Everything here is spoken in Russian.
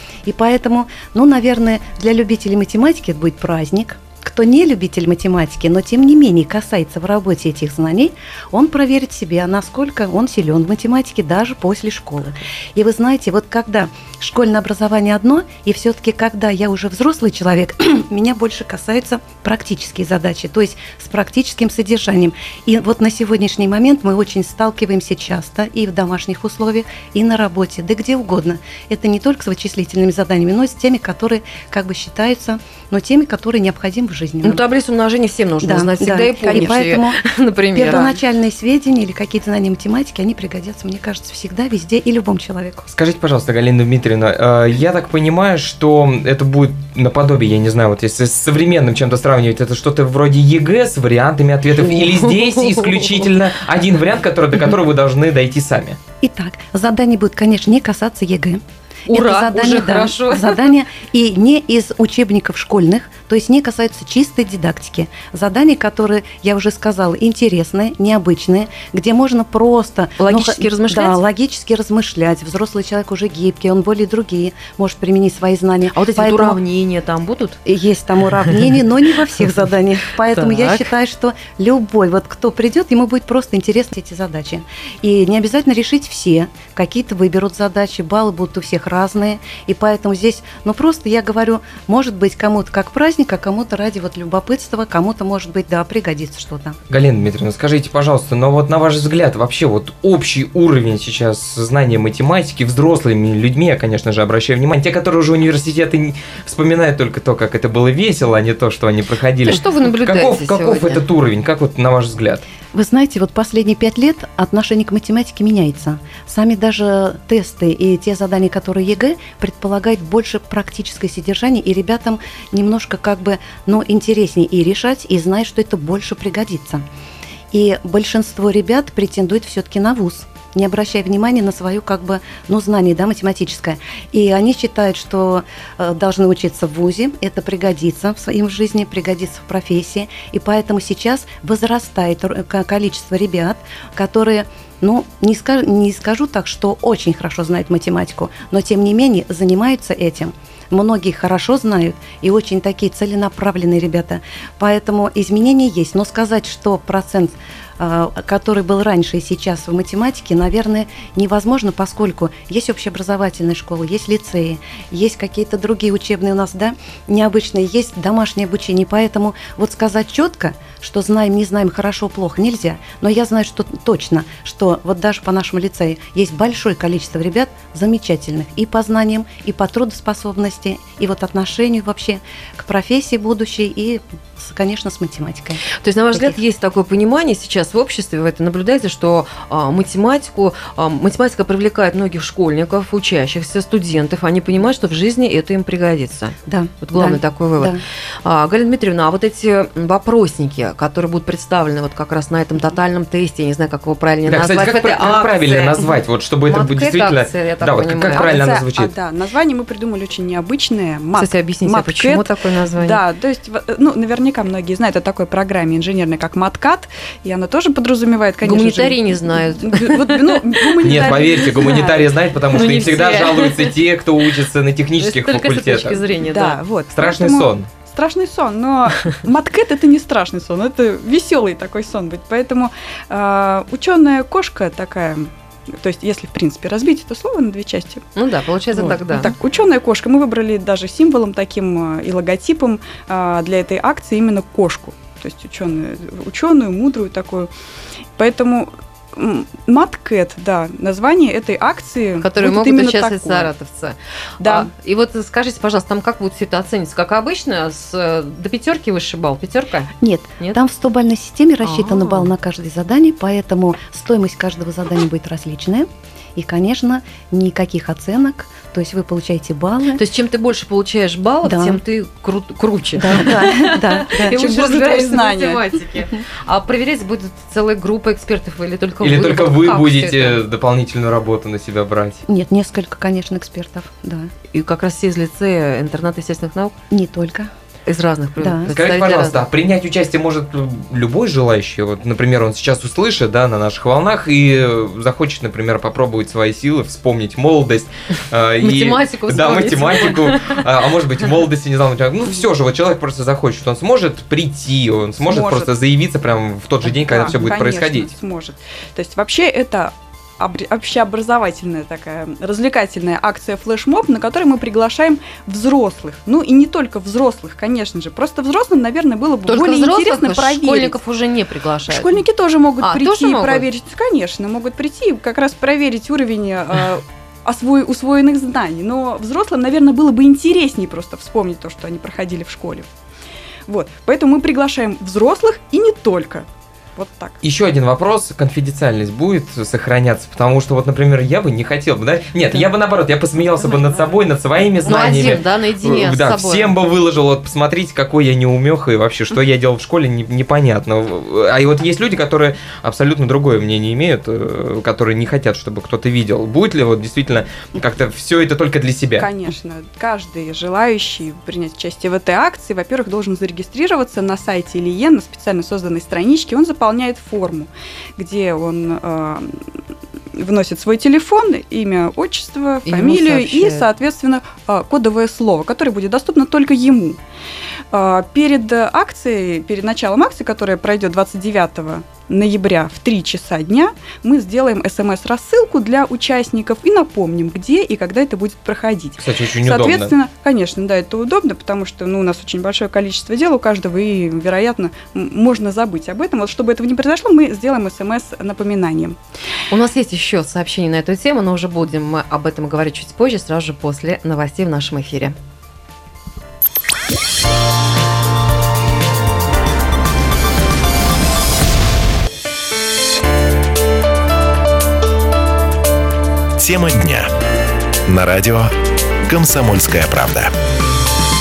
И поэтому, ну, наверное, для любителей математики это будет праздник – кто не любитель математики, но тем не менее касается в работе этих знаний, он проверит себя, насколько он силен в математике даже после школы. И вы знаете, вот когда школьное образование одно, и все-таки когда я уже взрослый человек, меня больше касаются практические задачи, то есть с практическим содержанием. И вот на сегодняшний момент мы очень сталкиваемся часто и в домашних условиях, и на работе, да где угодно. Это не только с вычислительными заданиями, но и с теми, которые как бы считаются, но теми, которые необходимы в жизни. Ну, таблицу умножения всем нужно да, знать, всегда да, и помнить. И поэтому например, первоначальные сведения или какие-то знания математики, они пригодятся, мне кажется, всегда, везде и любому человеку. Скажите, пожалуйста, Галина Дмитриевна, э, я так понимаю, что это будет наподобие, я не знаю, вот если с современным чем-то сравнивать, это что-то вроде ЕГЭ с вариантами ответов, или здесь исключительно один вариант, который, до которого вы должны дойти сами? Итак, задание будет, конечно, не касаться ЕГЭ. Ура, это задание, уже да, хорошо. Задание и не из учебников школьных, то есть не касаются чистой дидактики. Задания, которые, я уже сказала, интересные, необычные, где можно просто... Ну, логически ну, размышлять? Да, логически размышлять. Взрослый человек уже гибкий, он более другие, может применить свои знания. А вот эти Поэтому уравнения там будут? Есть там уравнения, но не во всех заданиях. Поэтому я считаю, что любой, вот кто придет, ему будет просто интересны эти задачи. И не обязательно решить все. Какие-то выберут задачи, баллы будут у всех разные, и поэтому здесь, ну просто я говорю, может быть кому-то как праздник, а кому-то ради вот любопытства, кому-то может быть, да, пригодится что-то. Галина Дмитриевна, скажите, пожалуйста, но вот на ваш взгляд вообще вот общий уровень сейчас знания математики взрослыми людьми, я, конечно же, обращаю внимание, те, которые уже университеты вспоминают только то, как это было весело, а не то, что они проходили. Да что вы наблюдаете каков, каков сегодня? этот уровень, как вот на ваш взгляд? Вы знаете, вот последние пять лет отношение к математике меняется. Сами даже тесты и те задания, которые ЕГЭ, предполагают больше практическое содержание, и ребятам немножко как бы, ну, интереснее и решать, и знать, что это больше пригодится. И большинство ребят претендует все-таки на ВУЗ не обращая внимания на свою как бы, ну, знание, да, математическое. И они считают, что э, должны учиться в ВУЗе, это пригодится в своем жизни, пригодится в профессии, и поэтому сейчас возрастает количество ребят, которые ну, не скажу, не скажу так, что очень хорошо знают математику, но тем не менее занимаются этим. Многие хорошо знают и очень такие целенаправленные ребята. Поэтому изменения есть. Но сказать, что процент который был раньше и сейчас в математике, наверное, невозможно, поскольку есть общеобразовательные школы, есть лицеи, есть какие-то другие учебные у нас, да, необычные, есть домашнее обучение. Поэтому вот сказать четко, что знаем, не знаем, хорошо, плохо, нельзя. Но я знаю, что точно, что вот даже по нашему лицею есть большое количество ребят замечательных и по знаниям, и по трудоспособности, и вот отношению вообще к профессии будущей, и, конечно, с математикой. То есть, на ваш взгляд, есть такое понимание сейчас в обществе, вы это наблюдаете, что а, математику, а, математика привлекает многих школьников, учащихся, студентов. Они понимают, что в жизни это им пригодится. Да. Вот главный да, такой вывод. да. А, Галина Дмитриевна, а вот эти вопросники, которые будут представлены вот как раз на этом тотальном тесте, я не знаю, как его правильно Да, назвать, кстати, как, в как правильно назвать, вот чтобы это будет действительно... акция, я так да, вот как, понимаю. правильно она А, звучит? да, название мы придумали очень необычное. Мат. Кстати, объясните, а Маткэт. почему такое название? Да, то есть, в- ну, наверняка многие знают о такой программе инженерной, как Маткат, и она тоже подразумевает, конечно Гуманитарии же... не знают. Вот, ну, гуманитарии Нет, поверьте, гуманитарии знают, потому Ну, что не им всегда все. жалуются те, кто учится на технических Только с этой точки факультетах. зрения, Да, да. вот. Страшный сон. Страшный сон, но маткет это не страшный сон, это веселый такой сон быть. Поэтому ученая кошка такая, то есть если в принципе разбить это слово на две части, Ну да, получается Вот. тогда. Вот так, ученая кошка. Мы выбрали даже символом таким э, и логотипом э, для этой акции именно кошку. То есть ученую, ученую, мудрую такую. Поэтому Маткэт, да, название этой акции. которые могут участвовать такое. саратовцы. Да. А, и вот скажите, пожалуйста, там как будет все это оцениваться? Как обычно, с, э, до пятерки высший балл? Пятерка? Нет, Нет? там в 100-бальной системе рассчитан А. балл на каждое задание, поэтому стоимость каждого задания будет различная. И, конечно, никаких оценок, то есть вы получаете баллы. То есть, чем ты больше получаешь баллов, Да. тем ты кру- круче. Да, да, да, да. И Чем лучше разбираешься в знания. математике. А проверять будет целая группа экспертов или только Или вы? только Вот вы будете дополнительную работу на себя брать. Нет, несколько, конечно, экспертов, да. И как раз все из лицея интерната естественных наук Не только. Из разных Да. Скажите, пожалуйста, а разных. принять участие может любой желающий? Вот, например, он сейчас услышит, да, на наших волнах и э, захочет, например, попробовать свои силы, вспомнить молодость. э, и- Математику Да, математику. А а может быть, молодости не знал математику. Ну, все же, вот человек просто захочет, он сможет прийти, он сможет, просто заявиться прямо в тот же день, когда Да, все будет происходить. сможет. То есть вообще это общеобразовательная такая развлекательная акция флешмоб, на которой мы приглашаем взрослых. Ну и не только взрослых, конечно же. Просто взрослым, наверное, было бы Только более взрослых, интересно проверить. школьников уже не приглашают. Школьники тоже могут А, прийти тоже и могут? проверить. Конечно, могут прийти и как раз проверить уровень э, освой- усвоенных знаний. Но взрослым, наверное, было бы интереснее просто вспомнить то, что они проходили в школе. Вот. Поэтому мы приглашаем взрослых и не только. Вот так. Еще один вопрос, конфиденциальность будет сохраняться, потому что вот, например, я бы не хотел бы, да? Нет, я бы наоборот, я посмеялся бы над собой, над своими Ну, знаниями. один, да, наедине Э, с да, собой. всем бы выложил, вот посмотрите, какой я неумеха и вообще, что я делал в школе, не- непонятно. А и вот есть люди, которые абсолютно другое мнение имеют, э, которые не хотят, чтобы кто-то видел. Будет ли вот действительно как-то все это только для себя? Конечно, каждый желающий принять участие в этой акции, во-первых, должен зарегистрироваться на сайте Ильен, на специально созданной страничке. Он заполняет форму, где он э, вносит свой телефон, имя, отчество, фамилию и, соответственно, э, кодовое слово, которое будет доступно только ему. Э, Перед акцией, перед началом акции, которая пройдет 29 ноября в 3 часа дня мы сделаем смс-рассылку для участников и напомним, где и когда это будет проходить. Кстати, очень Соответственно, удобно. конечно, да, это удобно, потому что ну, у нас очень большое количество дел у каждого, и, вероятно, можно забыть об этом. Вот чтобы этого не произошло, мы сделаем смс-напоминанием. У нас есть еще сообщение на эту тему, но уже будем мы об этом говорить чуть позже, сразу же после новостей в нашем эфире. Тема дня. На радио «Комсомольская правда».